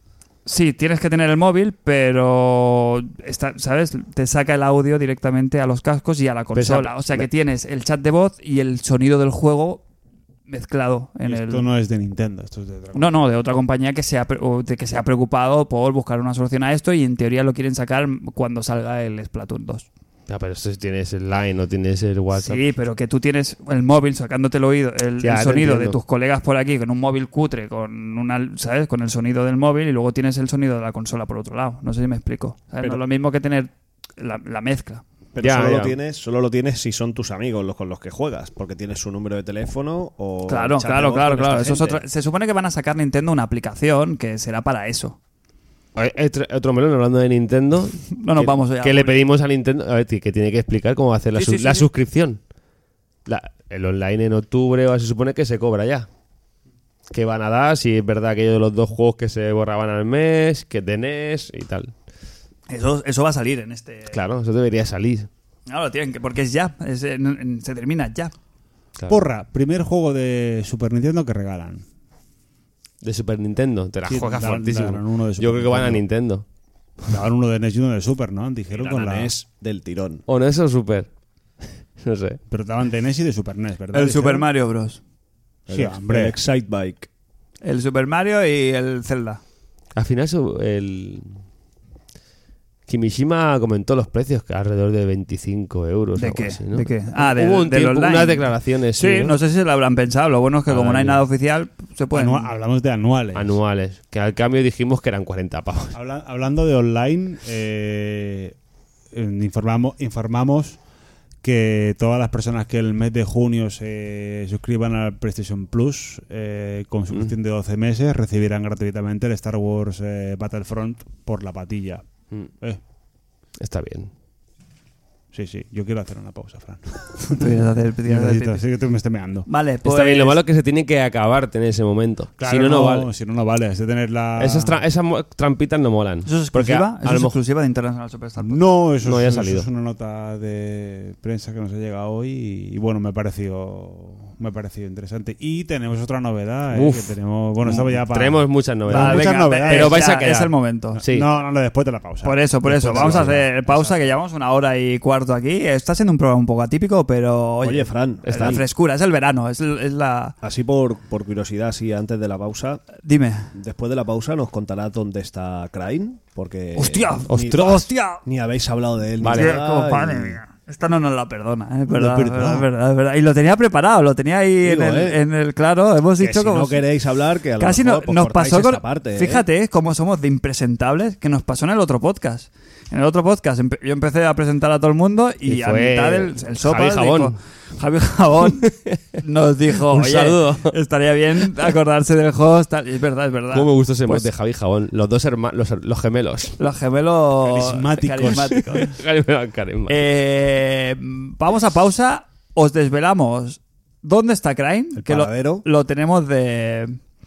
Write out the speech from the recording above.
Sí, tienes que tener el móvil, pero está, ¿sabes? Te saca el audio directamente a los cascos y a la consola. Pesa- o sea que tienes el chat de voz y el sonido del juego mezclado en Y el. Esto no es de Nintendo, esto es de otra No, no, de otra compañía que se, ha, pre- o de que se ha preocupado por buscar una solución a esto y en teoría lo quieren sacar cuando salga el Splatoon 2. Ah, pero esto es- tienes el Line, no tienes el WhatsApp. Sí, pero que tú tienes el móvil sacándote el oído, el, Ya, el te sonido de entiendo. tus colegas por aquí con un móvil cutre, con una, ¿sabes? Con el sonido del móvil y luego tienes el sonido de la consola por otro lado. No sé si me explico. ¿Sabes? Pero- no es lo mismo que tener la, la mezcla. Pero Ya, solo, ya. Lo tienes, solo lo tienes si son tus amigos los con los que juegas, porque tienes su número de teléfono o. Claro, chat de claro, voz claro, con esta claro. Eso es gente. otra- se supone que van a sacar Nintendo una aplicación que será para eso. Oye, otro- este, Otro melón hablando de Nintendo. No nos que, vamos ya. Que le pedimos a Nintendo a ver, tí- que tiene que explicar cómo va a hacer la, Sí, su- sí, sí, la sí. suscripción. La- el online en octubre o se supone que se cobra ya. Que van a dar? Si es verdad aquello de los dos juegos que se borraban al mes, que tenés E y tal. Eso, eso va a salir en este. Claro, eso debería salir. No, lo tienen que, porque es ya. es en- en- se termina ya. Claro. Porra, primer juego de Super Nintendo que regalan. De Super Nintendo. Te la Sí, juegas dan- fortísimo. dan uno de Super Yo creo que van a Nintendo. Daban uno de NES y uno de Super, ¿no? Dijeron con La E la NES del tirón. O no, eso es Super. no sé. Pero daban de NES y de Super NES, ¿verdad? Dijeron- Mario Bros. Sí, El- El hombre. Excite Bike. El Super Mario y el Zelda. Al final, eso, el. Kimishima comentó los precios, que alrededor de 25 euros. Pues ¿De algo qué? así, ¿no? ¿De qué? Ah, del- Hubo un del tiempo, online. unas declaraciones Sí, sí, ¿no? no sé si se lo habrán pensado. Lo bueno es que como no hay nada oficial, se pueden... Anua- hablamos de anuales. anuales, que al cambio dijimos que eran 40 pavos. Habla- hablando de online, eh, eh, informamos, informamos que todas las personas que el mes de junio se suscriban al PlayStation Plus eh, con suscripción de 12 meses recibirán gratuitamente el Star Wars eh, Battlefront por la patilla. Mm. Eh, Está bien. sí, sí, yo quiero hacer una pausa, Fran. Pudieras hacer- pudieras hacer Necesito, pipí. sí que tú me estés meando. Vale, pues... Está bien, lo malo es que se tiene que acabar en ese momento. si no, no, vale. Si no, no vale. Es de tener la... Esas, tra- esas mo- trampitas no molan. ¿Eso es Porque a- a exclusiva? ¿Eso lo es mejor- exclusiva de International Superstar? No, eso, No, es, ya ha eso salido. es una nota de prensa que nos ha llegado hoy y, y bueno, me ha parecido me ha parecido interesante. Y tenemos otra novedad, ¿eh? Uf. que tenemos, bueno, estamos ya para Tenemos muchas Va, novedades. muchas venga, novedades. ve- Pero vais ya, a quedar. Es el momento. Sí. No, no, no, después de la pausa. Por eso, por eso. Después de Vamos la a pausa. hacer pausa, que llevamos una hora y cuarto aquí. Está siendo un programa un poco atípico, pero... Oye, Oye, Fran, es la Fran, frescura, es el verano, es, el- es la... así por, por curiosidad, así antes de la pausa, Dime. después de la pausa nos contará dónde está Crane, porque... Eh, ¡Hostia! Ni- ¡Ostras! ¡Hostia! Ni habéis hablado de él. ni Vale. Tío, nada, como padre, y- mía. Esta no nos la perdona, ¿eh? es verdad, No, es es verdad, verdad. es verdad, es verdad. Y lo tenía preparado, lo tenía ahí en, Digo, el, ¿eh? en el claro. Hemos que dicho si como. no queréis hablar, que a lo casi no- mejor, pues, nos cortáis pasó con. esta parte, ¿eh? fíjate ¿eh? cómo somos de impresentables que nos pasó en el otro podcast. En el otro podcast empe- yo empecé a presentar a todo el mundo y, Y a fue mitad del el sopa Javi Jabón. dijo- Javi Jabón nos dijo: Un Oye, saludo". estaría bien acordarse del host. tal". Y Es verdad, es verdad. ¿Cómo me gustó ese Pues- mod de Javi Jabón? Los dos hermanos, los, los gemelos. Los gemelos Carismáticos. carismáticos. Carisma. Eh, vamos a pausa. Os desvelamos dónde está Crane, El que lo, paradero. lo tenemos de, de